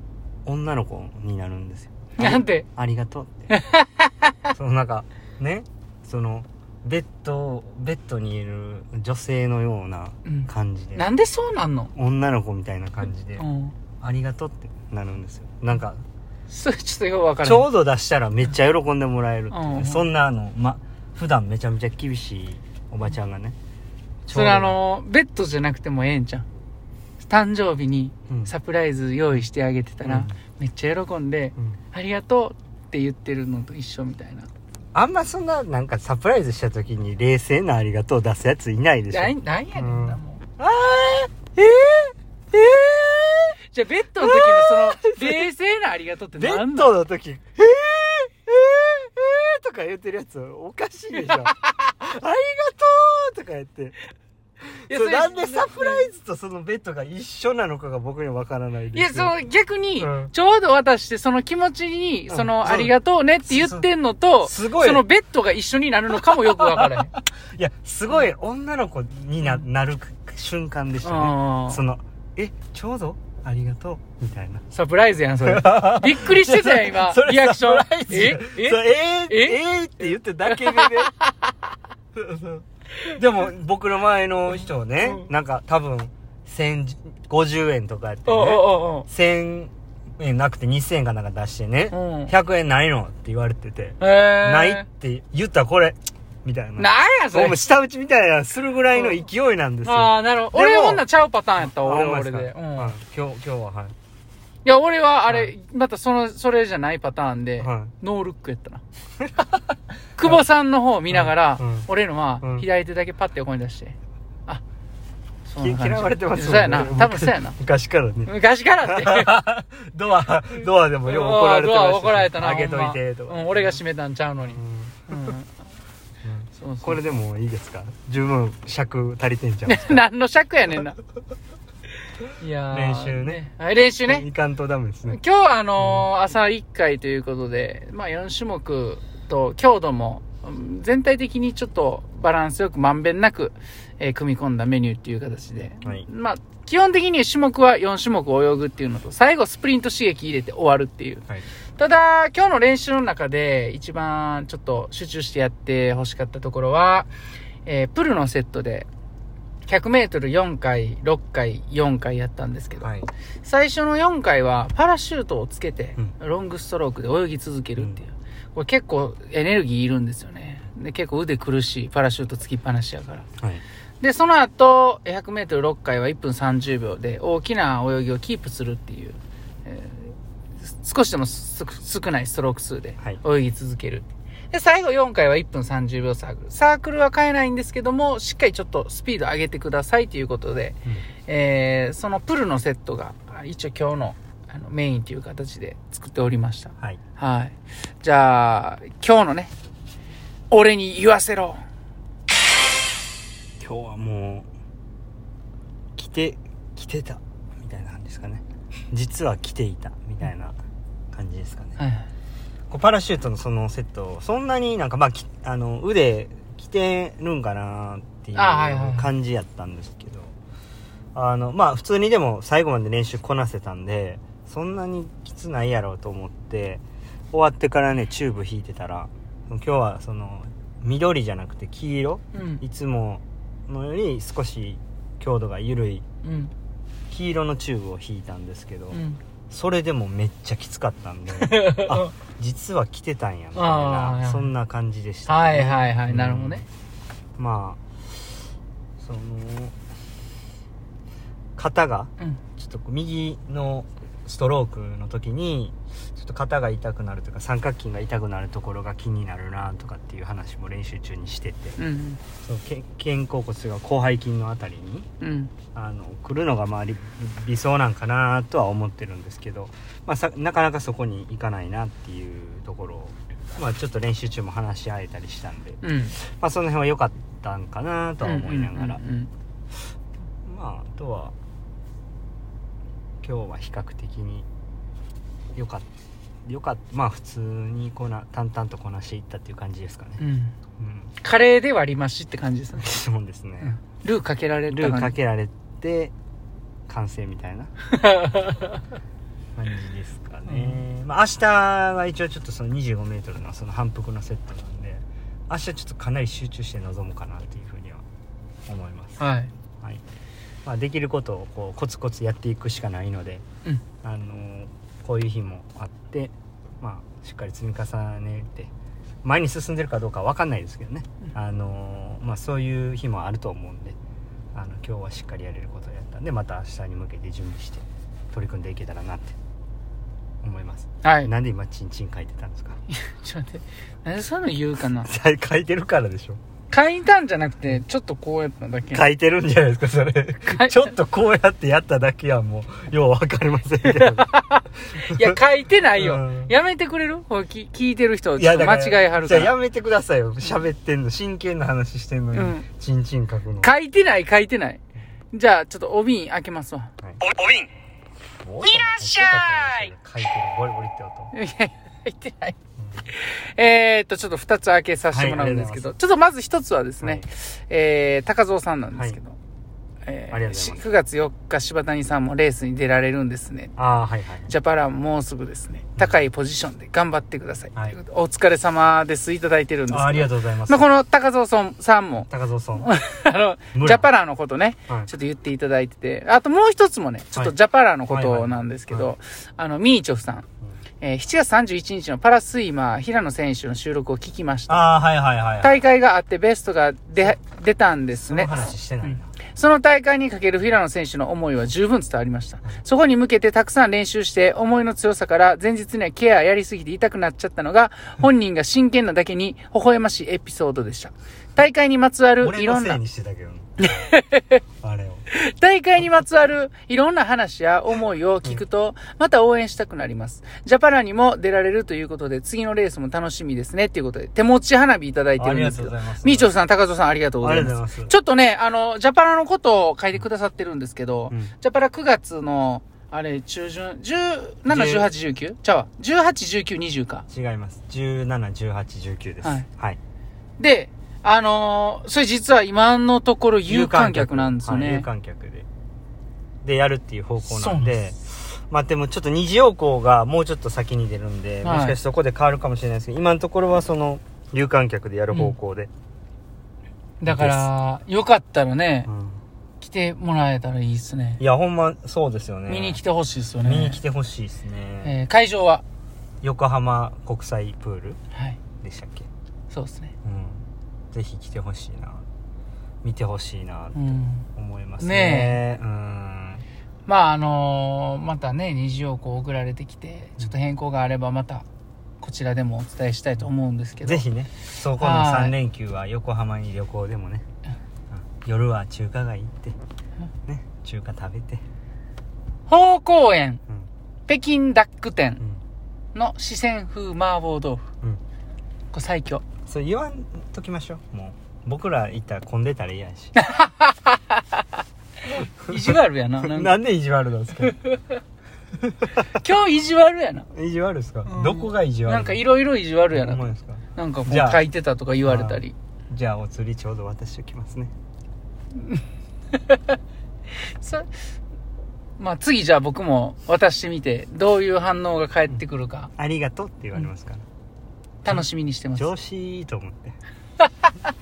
女の子になるんですよ。なんてありがとう って。そのなんか、ね、その、ベッド、ベッドにいる女性のようなうん感じで。なんでそうなんの女の子みたいな感じで、うんありがとうってなるんですよなんかそれちょっとよくわからちないょうど出したらめっちゃ喜んでもらえるっていうねうんそんなあのま普段めちゃめちゃ厳しいおばちゃんがねそれあ、の、ベッドじゃなくてもええんちゃん。誕生日にちょうどうんサプライズ用意してあげてたら、うんめっちゃ喜んで、うんありがとうって言ってるのと一緒みたいな。あんまそんななんかサプライズした時に冷静なありがとう出すやついないでしょなんなんやねんな、うんもう。あーえー、えー、じゃあベッドの時のその、冷静なありがとうってベ何ッなのドの時「えー、えー、えー」とか言ってるやつおかしいでしょ ありがとうとか言っていやそそれれなんでサプライズとそのベッドが一緒なのかが僕には分からないいでや、すその逆にうん、ちょうど渡して、その気持ちに、うんその、そうありがとうねって言ってんのと、すごいそのベッドが一緒になるのかもよくわからへん。いや、すごい女の子にな,、なる瞬間でしたね。あー その、え、ちょうどありがとうみたいな。サプライズやん、それ。びっくりしてたやん、今それ。リアクションサプライ。ズえそうええー、ええーって言ってだけで ね。そうそうでも、僕の前の人ね、うんなんか多分、1050円とかやっておうね、おう1000円なくて2000円かなんか出してね、おううん。 100円ないのって言われてて、えーないって言ったらこれ、みたいな。なんや、そもれう。下打ちみたいなするぐらいの勢いなんですよ。ああ、なるほど。でも俺ほんなちゃうパターンやったわ、俺はあ俺で。ほうんん。まですかはい今日、今日は、はい。いや、俺はあはれい、またその、それじゃないパターンでは、ノールックやったな。 久保さんの方見ながらうんうん、俺のはうん左手だけパッて横に出して、あ、そんな感じ嫌われてますもんそうやな多分そうやな昔からね昔からって ドアドアでもよう怒られてました うわ怒られたなあげといてとほんか、まうん、俺が閉めたんちゃうのに、うんそうそうこれでもいいですか十分尺足りてんじゃうんですか 何の尺やねんないやー練習ねはい練習ねいかんとダメですね今日はあのー朝1回ということで、まあ、4種目と強度もうん全体的にちょっとバランスよくまんべんなく、えー組み込んだメニューっていう形で、はいまあ、基本的に種目は4種目泳ぐっていうのと最後スプリント刺激入れて終わるっていうはいただ、今日の練習の中で一番ちょっと集中してやって欲しかったところは、えープルのセットで、100メートル4回、6回、4回やったんですけど、はい最初の4回はパラシュートをつけてうん、ロングストロークで泳ぎ続けるっていう。これ結構エネルギーいるんですよね。で結構腕苦しい、パラシュートつきっぱなしやから。はいで、その後、100メートル6回は1分30秒で大きな泳ぎをキープするっていう、えーす少しでもす少ないストローク数ではい泳ぎ続ける。で、最後4回は1分30秒サークル。サークルは変えないんですけども、しっかりちょっとスピード上げてくださいということで、えーそのプルのセットがあ一応今日のあのメインという形で作っておりました。はいはい。じゃあ、今日のね、俺に言わせろ。今日はもう来て来てたみたいな感じですかね実は来ていたみたいな感じですかね、はい。こうパラシュートのそのセットそんなになんかまあきあの腕着てるんかなっていうあはいはいはい感じやったんですけどあのまあ普通にでも最後まで練習こなせたんでそんなにきつないやろうと思って終わってからねチューブ引いてたら今日はその緑じゃなくて黄色うんい。つものより少し強度が緩いうん。黄色のチューブを引いたんですけど、うん。それでもめっちゃきつかった んであ実は来てたんやみたいあーなそんな感じでした、はいはいはい、なるほどね。まあその肩がうん。ちょっとこう右のストロークの時にちょっと肩が痛くなるとか三角筋が痛くなるところが気になるなとかっていう話も練習中にしててうん。そのけ肩甲骨が広背筋のあたりにうん。あの来るのがまあ理理想なんかなとは思ってるんですけど、まあ、さなかなかそこに行かないなっていうところを、まあ、ちょっと練習中も話し合えたりしたんで、まうん。あ、その辺は良かったんかなとは思いながら、うんうんまああとは今日は比較的に良かった良かったまあ普通にこな淡々とこなしていったっていう感じですかねうん。うん。うん、 カレーで割り増しって感じですね。質問ですね、ルーかけられるルーかけられて完成みた いな感じですかね、まあ明日は一応ちょっとその 25m のその反復のセットなんで明日ちょっとかなり集中して臨むかなっていうふうには思います、ははい。いまあ、できることをこうコツコツやっていくしかないので、うんあのーこういう日もあって、まあ、しっかり積み重ねて前に進んでるかどうかわかんないですけどね、うんあのーまあ、そういう日もあると思うんであの今日はしっかりやれることをやったんでまた明日に向けて準備して取り組んでいけたらなって思います、はい。なんで今チンチン書いてたんですか ちょっと待って。なんでそういうの言うかな。書いてるからでしょ書いたんじゃなくて、ちょっとこうやっただけ。 書いてるんじゃないですかそ れいちょっとこうやってやっただけはもうようわかりませんけ どいや、書いてないようん。やめてくれるこれ聞聞いてる人、ちょっと間だから違いはるかじゃあやら。めてくださいよ喋ってんの真剣な話してんのに、うんチンチン書くの書いてない、書いてない。じゃあ、ちょっとお瓶開けますわ。おおびんいらっしゃい書いてるボリボリって音いや、入ってない。えーっと、ちょっと二つ開けさせてもらうんですけど、ちょっとまず一つはですね、はいえー、高蔵さんなんですけど、えありがとうございます9月4日、柴谷さんもレースに出られるんですね。ああはいはいジャパランもうすぐですね、高いポジションで頑張ってください。はいということでお疲れ様です。いただいてるんですけど。あありがとううございますこの高蔵さんさんも、高蔵さんあの、村ジャパラーのことね、はいちょっと言っていただいてて、あともう一つもね、ちょっとジャパラーのこはいはいとはいなんですけはど、あの、ミーチョフさん、えー7月31日のパラスイマー平野選手の収録を聞きました。ああはいはいはい大会があってベストが出、出たんですそのね。話してないなその大会にかける平野選手の思いは十分伝わりました。そこに向けてたくさん練習して、思いの強さから前日にはケアやりすぎて痛くなっちゃったのが、本人が真剣なだけに微笑ましいエピソードでした。大会にまつわる俺いろのん せないに、してたけどあれを大会にまつわるいろんな話や思いを聞くと、また応援したくなります。ジャパラにも出られるということで、次のレースも楽しみですね、ということで、手持ち花火いただいてるんですけあどりがとうございま、すみーちょさん、高蔵さん、ありがとうございまあす。りがとうございますちょっとね、あの、ジャパラのことを書いてくださってるんですけど、うんジャパラ9月の、あれ、中旬、17、18、19? ちゃうわ。18、19、20か。違います。17、18、19です。ははいい。で、あのーそれ実は今のところ有観客なんですよはい有ね。観客で。で、やるっていう方向そうななんんでで。まあでもちょっと二次要項がもうちょっと先に出るんで、はいもしかしてそこで変わるかもしれないですけど、今のところはその、有観客でやる方向で。だから、よかったらねう、ん来てもらえたらいいですね。いや、ほんま、そうですよね。見に来て、てほしいですよね。見に来てほしいですね。えー会場は、横浜国際プールはい、でしたっけそうですね。うん。ぜひ来てほしいな。見てほしいなう、ん。思いますねね。うん。まあ、あのーまたね、二次をこう送られてきて、ちょっと変更があればまた、こちらでもお伝えしたいと思うんですけど。ぜひねそこのはい3連休は横浜に旅行でもね、うん夜は中華街行って、ね、中華食べて、宝公園、うん北京ダックう店んの四川風麻婆豆腐。うんこれ 最強。それ言わんときましょうもう僕ら行ったら混んでたら嫌 やし意地悪やな。なんかなんで意地悪なん ですか今日意地悪やな。意地悪ですか、うんどこが意地悪なんかいろいろ意地悪やなほん。まですかなんかもうじゃあ書いてたとか言われたり。じゃあお釣りちょうど渡しておきますねさまあ次じゃあ僕も渡してみて、どういう反応が返ってくるかありがとうって言われますから、楽しみにしてます。上司いいと思って